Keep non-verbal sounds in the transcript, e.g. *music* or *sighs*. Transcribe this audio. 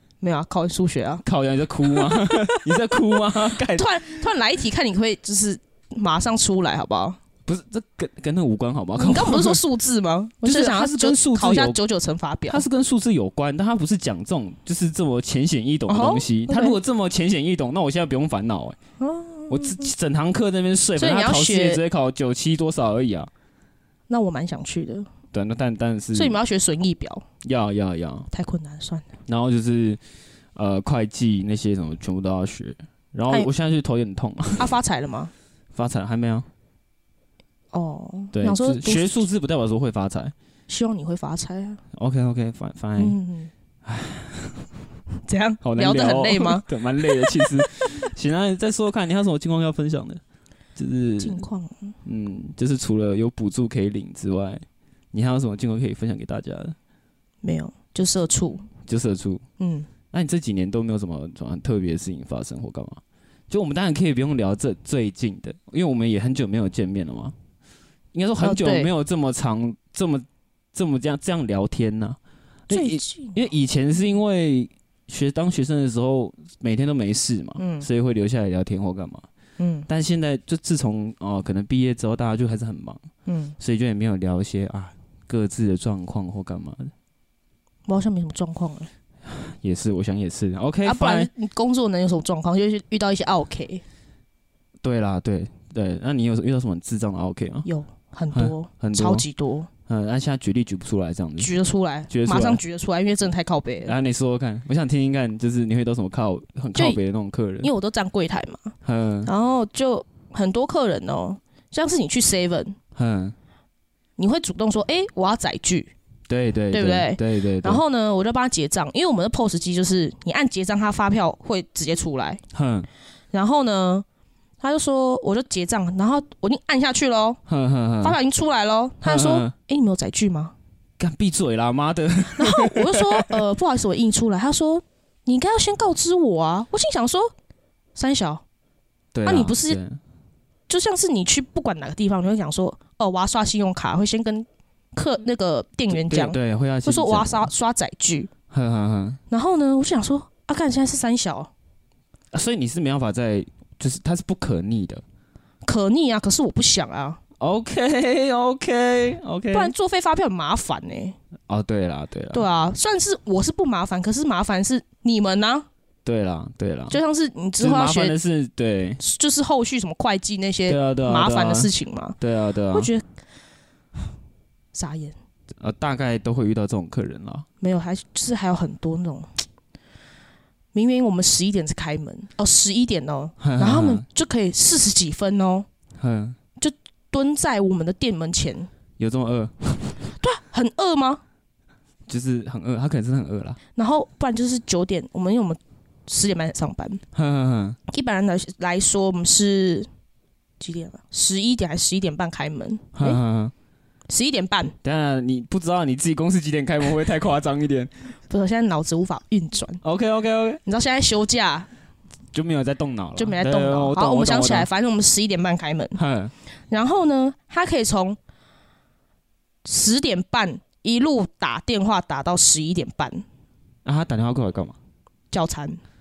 没有啊，考数学啊，靠呀，你在哭吗？ *laughs* 你在哭吗？ *laughs* 干突然突然来一题，看你可不可以就是马上出来，好不好？不是这跟跟那无关好吗？*laughs* 你刚不是说数字吗？我就是想要它是跟就数字考一下有九九乘法表它。是跟数字有关，但它不是讲这种就是这么浅显易懂的东西。哦它 OK 哦如果这么浅显易懂，那我现在不用烦恼哎。我整整堂课在那边睡，所以反正你要他考试学也只会考九七多少而已啊。那我蛮想去的，对，那但但是所以你们要学损益表，要要要，太困难，算 *laughs* 了。然后就是呃会计那些什么全部都要学。然后哎我现在就头有点痛啊，啊，发财了吗？发财了还没有？哦，对，想说是读学数字不代表说会发财。希望你会发财啊。 OK OK fine fine，嗯， *laughs* 怎样？哎好难聊得哦很累吗？？对，蛮累的。其实，行啊，你再说说看，你还有什么情况要分享的？ *laughs* 就是近况嗯，就是除了有补助可以领之外，你还有什么情况可以分享给大家的？没有，就社畜。就社畜，嗯，那你这几年都没有什么什么特别的事情发生或干嘛？就我们当然可以不用聊这最近的，因为我们也很久没有见面了嘛。应该说很哦久对没有这么长、这么这么这样这样聊天呐、因为最以近因为以前是因为学当学生的时候每天都没事嘛，嗯所以会留下来聊天或干嘛。嗯但现在就自从哦、可能毕业之后，大家就还是很忙，嗯，所以就也没有聊一些啊各自的状况或干嘛的。我好像没什么状况了。也是，我想也是。OK，、啊，不然 fine 你工作能有什么状况？就是遇到一些 OK，对啦，对对。那你有遇到什么智障的 OK 吗？有很多，很多超级多，嗯，那、现在举例举不出来这样子。举得出来举得，出来马上举得出来，因为真的太靠北然了。后你说说看，我想听听看，就是你会遇到什么靠 *laughs* 很靠北的那种客人因为？我都站柜台嘛，嗯然后就很多客人哦，像是你去 Seven，嗯，你会主动说，哎，我要载具，对对对不对对对对。然后呢，我就帮他结账，因为我们的 POS 机就是你按结账，他发票会直接出来。哼然后呢，他就说，我就结账，然后我已经按下去喽，哼哼发哼，票已经出来喽。他就说，嗯嗯嗯哎，你们有载具吗？ *laughs* 干闭嘴啦，妈的！ *laughs* 然后我就说，呃，不好意思，我印出来。他说，你应该要先告知我啊。我心想说，三小，对啊啦你不是对就像是你去不管哪个地方，你会讲说，哦，我要刷信用卡，会先跟客那个店员对讲，对，会要会说我要杀，刷刷载具。哼哼哼。然后呢，我就想说，啊，看现在是三小，啊所以你是没办法在，就是它是不可逆的。可逆啊，可是我不想啊， OK OK 不 OK。然作废发票很麻烦呢、哦，对啦嗯对啦，对啊，算是我是不麻烦，可是麻烦是你们呢、对啦对啦，就像是你啊只是之后要麻烦学的，是，对就是后续什么会计那对些啊对啊，麻烦的是，事情嘛。对啊对啊我，觉得 *sighs* 傻眼，呃，大概都会遇到这种客人啦。没有，还就是还有很多那种，明明我们十一点才开门哦，十一点哦，然然后他们就可以四十几分哦， *laughs* 哼，蹲在我们的店门前，有这么饿，很饿吗？就是很饿，他可能真的很饿啦。然后不然就是九点，我们因为我们十点半才上班，哼哼一般人来来说，我们是几点啊？十一点还是十一点半开门？哼哼诶哼，十一点半，当然你不知道你自己公司几点开门，会不会太夸张一点 *laughs* 不是，我现在脑子无法运转。 ？OK OK OK，你知道现在休假就没有在动脑了，就没在对动对脑。我好，懂我们想起来，懂反正我们十一点半开门。哼，啊然后呢，他可以从十点半一路打电话打到十一点半那他打电话过来干嘛？叫餐。